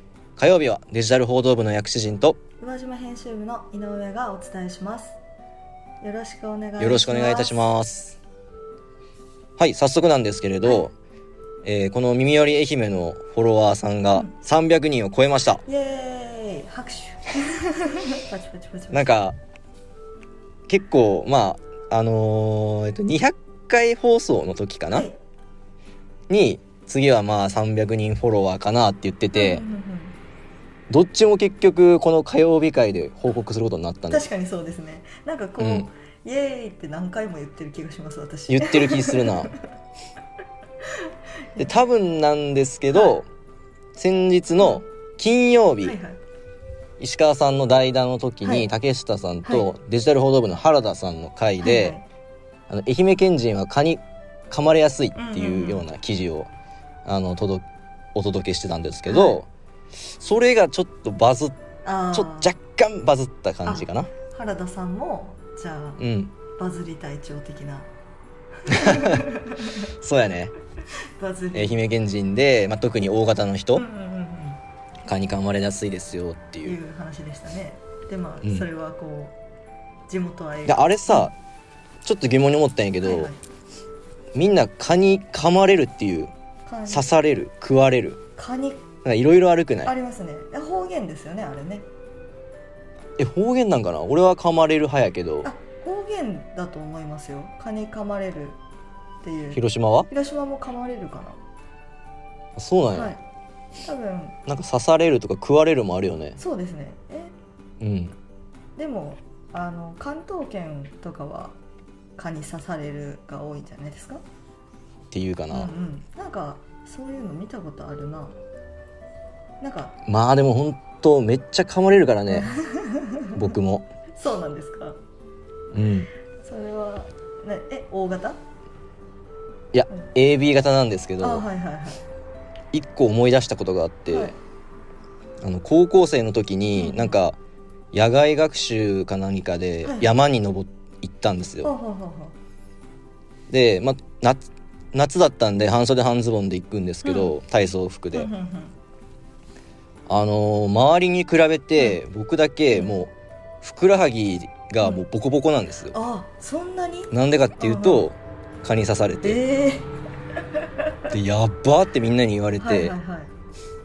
火曜日はデジタル報道部の薬師陣と宇和島編集部の井上がお伝えします。よろしくお願いします。よろしくお願いいたします。はい早速なんですけれど、はい。えーこの耳より愛媛のフォロワーさんがうん。300人を超えました、イエーイ拍手。パチパチパチ。なんか結構まああのーえっと200回放送の時かな、はい。に次はまあ300人フォロワーかなって言ってて、どっちも結局この火曜日会で報告することになったんです確かにそうですね。なんかこう、うん。イエーイって何回も言ってる気がします私。言ってる気するな。で多分なんですけど、先日の金曜日、はいはい石川さんの代打の時はい。に竹下さんはとデジタル報道部の原田さんの回で、あの愛媛県人は蚊に噛まれやすいっていうような記事を、あの届お届けしてたんですけど、はい。それがちょっとバズちょ若干バズった感じかな。原田さんもじゃあ、うん。バズり隊長的な。そうやね。バズり。愛媛県人で、まあ、特に大型の人、うんうん蚊に噛まれやすいですよっていいうう話でしたね。でまあ、うん。それはこう地元愛であれさちょっと疑問に思ったんやけど、はいはい。みんな蚊に噛まれるっていう蚊に？刺される食われる。蚊に？なんかいろいろあるくない？ありますね。え方言ですよねあれね。え方言なんかな？俺は噛まれる派やけど。あ方言だと思いますよ。蚊に噛まれるっていう。広島は？広島も噛まれるかあそうなんや、なはい多分。なんか刺されるとか食われるもあるよね。そうですね。え？うん。でもあの関東圏とかは蚊に刺されるが多いんじゃないですか？っていうかな、うんうん。なんかそういうの見たことあるな。なんか。まあでも本当めっちゃ噛まれるからね。僕も。そうなんですか？うん。それはなえ？大型？いや AB 型なんですけあどはいはいはい一個思い出したことがあって、はい。あの高校生の時にうんなんか野外学習か何かではい。山に登っ行ったんですよ、ほうほうほうほで、まあ、夏夏だったんで半袖半ズボンで行くんですけど、体操服で、ううんうんうん。あのー周りに比べて僕だけもうふくらはぎがもうボコボコなんですよ、あそんなに？なんでかっていうと蚊に刺されて。ええでやっばーってみんなに言われて、はいはいはい。